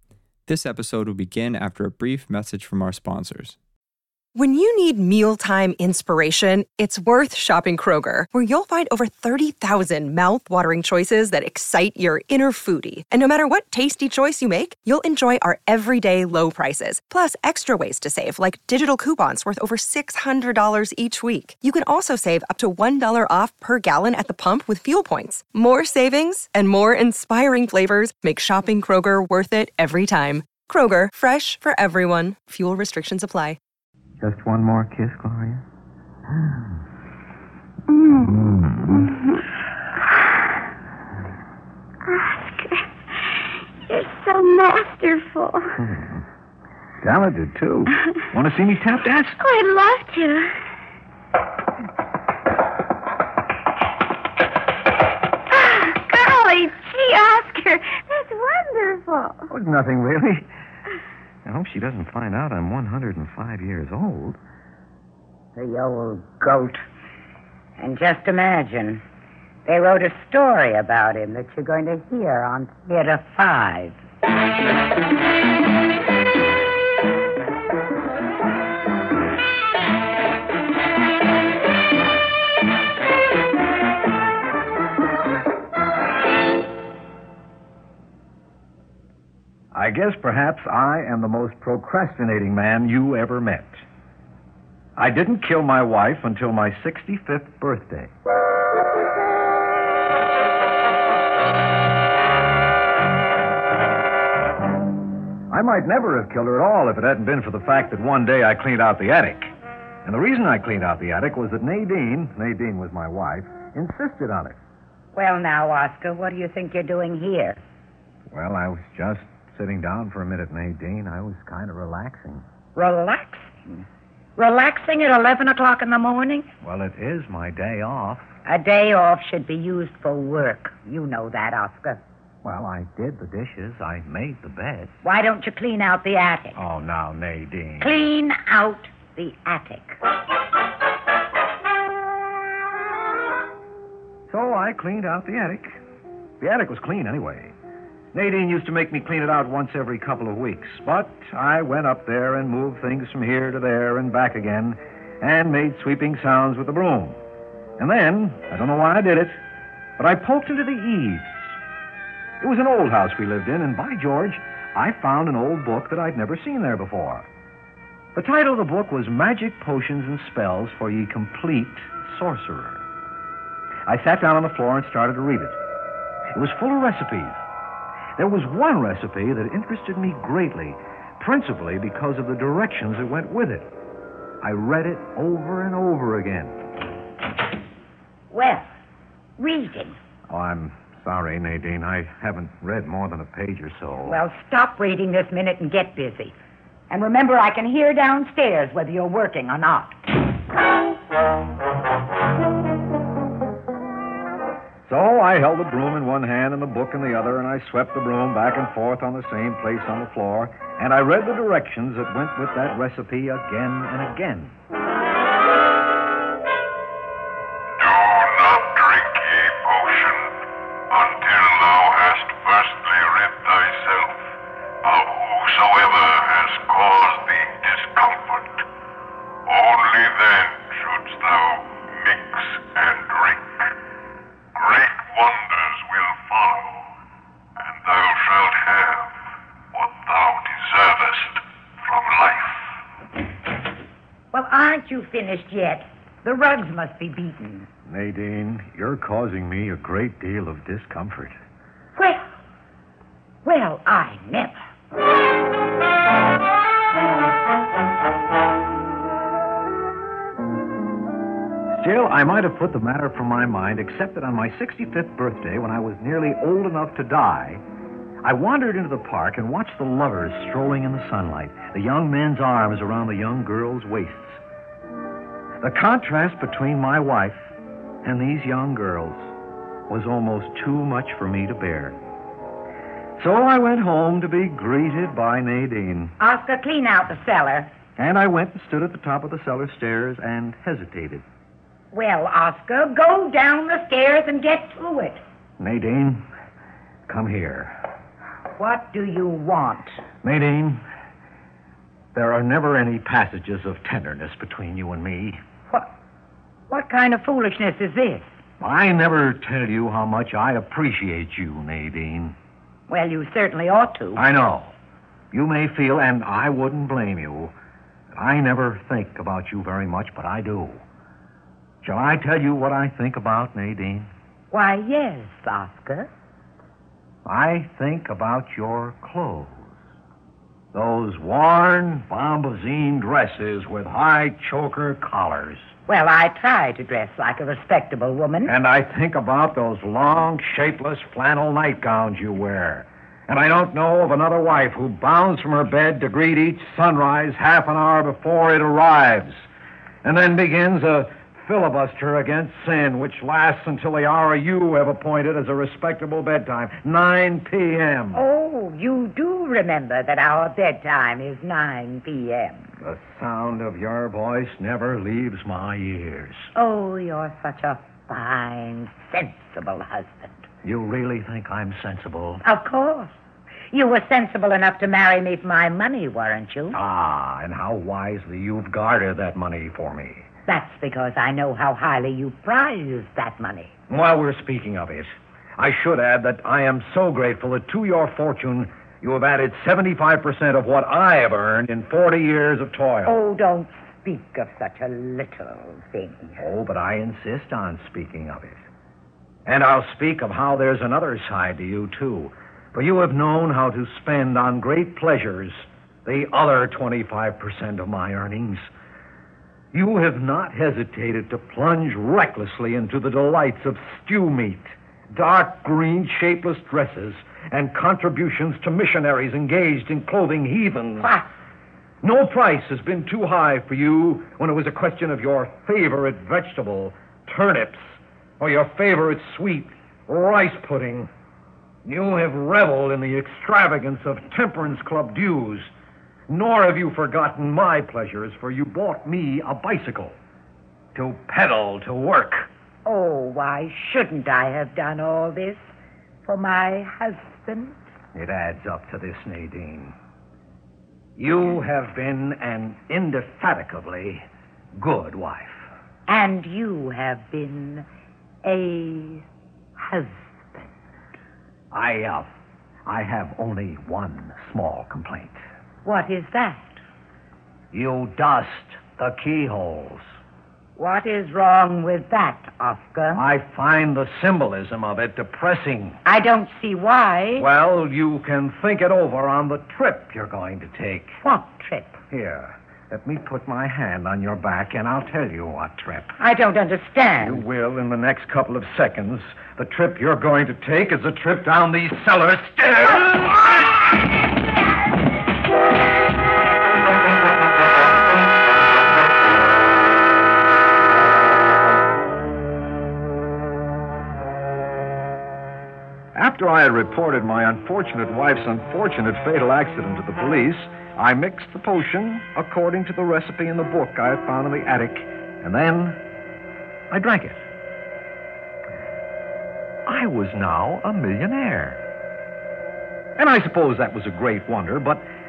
This episode will begin after a brief message from our sponsors. When you need mealtime inspiration, it's worth shopping Kroger, where you'll find over 30,000 mouthwatering choices that excite your inner foodie. And no matter what tasty choice you make, you'll enjoy our everyday low prices, plus extra ways to save, like digital coupons worth over $600 each week. You can also save up to $1 off per gallon at the pump with fuel points. More savings and more inspiring flavors make shopping Kroger worth it every time. Kroger, fresh for everyone. Fuel restrictions apply. Just one more kiss, Gloria. Oscar, you're so masterful. Talented, too. Want to see me tap dance? Oh, I'd love to. Ah, golly gee, Oscar, that's wonderful. Oh, nothing, really. I hope she doesn't find out I'm 105 years old. The old goat. And just imagine, they wrote a story about him that you're going to hear on Theater 5. I guess perhaps I am the most procrastinating man you ever met. I didn't kill my wife until my 65th birthday. I might never have killed her at all if it hadn't been for the fact that one day I cleaned out the attic. And the reason I cleaned out the attic was that Nadine, Nadine was my wife, insisted on it. Well, now, Oscar, what do you think you're doing here? Well, I was just sitting down for a minute, Nadine. I was kind of relaxing. Relaxing. Relaxing at 11 o'clock in the morning? Well, it is my day off. A day off should be used for work. You know that, Oscar. Well, I did the dishes. I made the bed. Why don't you clean out the attic? Oh, now, Nadine. Clean out the attic. So I cleaned out the attic. The attic was clean anyway. Nadine used to make me clean it out once every couple of weeks, but I went up there and moved things from here to there and back again and made sweeping sounds with the broom. And then, I don't know why I did it, but I poked into the eaves. It was an old house we lived in, and by George, I found an old book that I'd never seen there before. The title of the book was Magic Potions and Spells for Ye Complete Sorcerer. I sat down on the floor and started to read it. It was full of recipes. There was one recipe that interested me greatly, principally because of the directions that went with it. I read it over and over again. Well, reading. Oh, I'm sorry, Nadine. I haven't read more than a page or so. Well, stop reading this minute and get busy. And remember, I can hear downstairs whether you're working or not. So I held the broom in one hand and the book in the other, and I swept the broom back and forth on the same place on the floor, and I read the directions that went with that recipe again and again. Do not drink ye finished yet? The rugs must be beaten. Nadine, you're causing me a great deal of discomfort. Well, well, I never. Still, I might have put the matter from my mind, except that on my 65th birthday, when I was nearly old enough to die, I wandered into the park and watched the lovers strolling in the sunlight, the young men's arms around the young girls' waists. The contrast between my wife and these young girls was almost too much for me to bear. So I went home to be greeted by Nadine. Oscar, clean out the cellar. And I went and stood at the top of the cellar stairs and hesitated. Well, Oscar, go down the stairs and get to it. Nadine, come here. What do you want? Nadine, there are never any passages of tenderness between you and me. What, what kind of foolishness is this? I never tell you how much I appreciate you, Nadine. Well, you certainly ought to. I know. You may feel, and I wouldn't blame you, that I never think about you very much, but I do. Shall I tell you what I think about, Nadine? Why, yes, Oscar. I think about your clothes. Those worn bombazine dresses with high choker collars. Well, I try to dress like a respectable woman. And I think about those long, shapeless flannel nightgowns you wear. And I don't know of another wife who bounds from her bed to greet each sunrise half an hour before it arrives, and then begins a filibuster against sin, which lasts until the hour you have appointed as a respectable bedtime 9 p.m. Oh, you do remember that our bedtime is 9 p.m. The sound of your voice never leaves my ears. Oh, you're such a fine, sensible husband. You really think I'm sensible? Of course. You were sensible enough to marry me for my money, weren't you? Ah, and how wisely you've guarded that money for me. That's because I know how highly you prize that money. While we're speaking of it, I should add that I am so grateful that to your fortune you have added 75% of what I have earned in 40 years of toil. Oh, don't speak of such a little thing. Oh, but I insist on speaking of it. And I'll speak of how there's another side to you, too. For you have known how to spend on great pleasures the other 25% of my earnings. You have not hesitated to plunge recklessly into the delights of stew meat, dark green, shapeless dresses, and contributions to missionaries engaged in clothing heathens. No price has been too high for you when it was a question of your favorite vegetable, turnips, or your favorite sweet, rice pudding. You have reveled in the extravagance of temperance club dues, nor have you forgotten my pleasures, for you bought me a bicycle to pedal to work. Oh, why shouldn't I have done all this for my husband? It adds up to this, Nadine. You have been an indefatigably good wife. And you have been a husband. I, uh, I have only one small complaint. What is that? You dust the keyholes. What is wrong with that, Oscar? I find the symbolism of it depressing. I don't see why. Well, you can think it over on the trip you're going to take. What trip? Here, let me put my hand on your back and I'll tell you what trip. I don't understand. You will in the next couple of seconds. The trip you're going to take is a trip down these cellar stairs. After I had reported my unfortunate wife's unfortunate fatal accident to the police, I mixed the potion according to the recipe in the book I had found in the attic, and then I drank it. I was now a millionaire. And I suppose that was a great wonder, but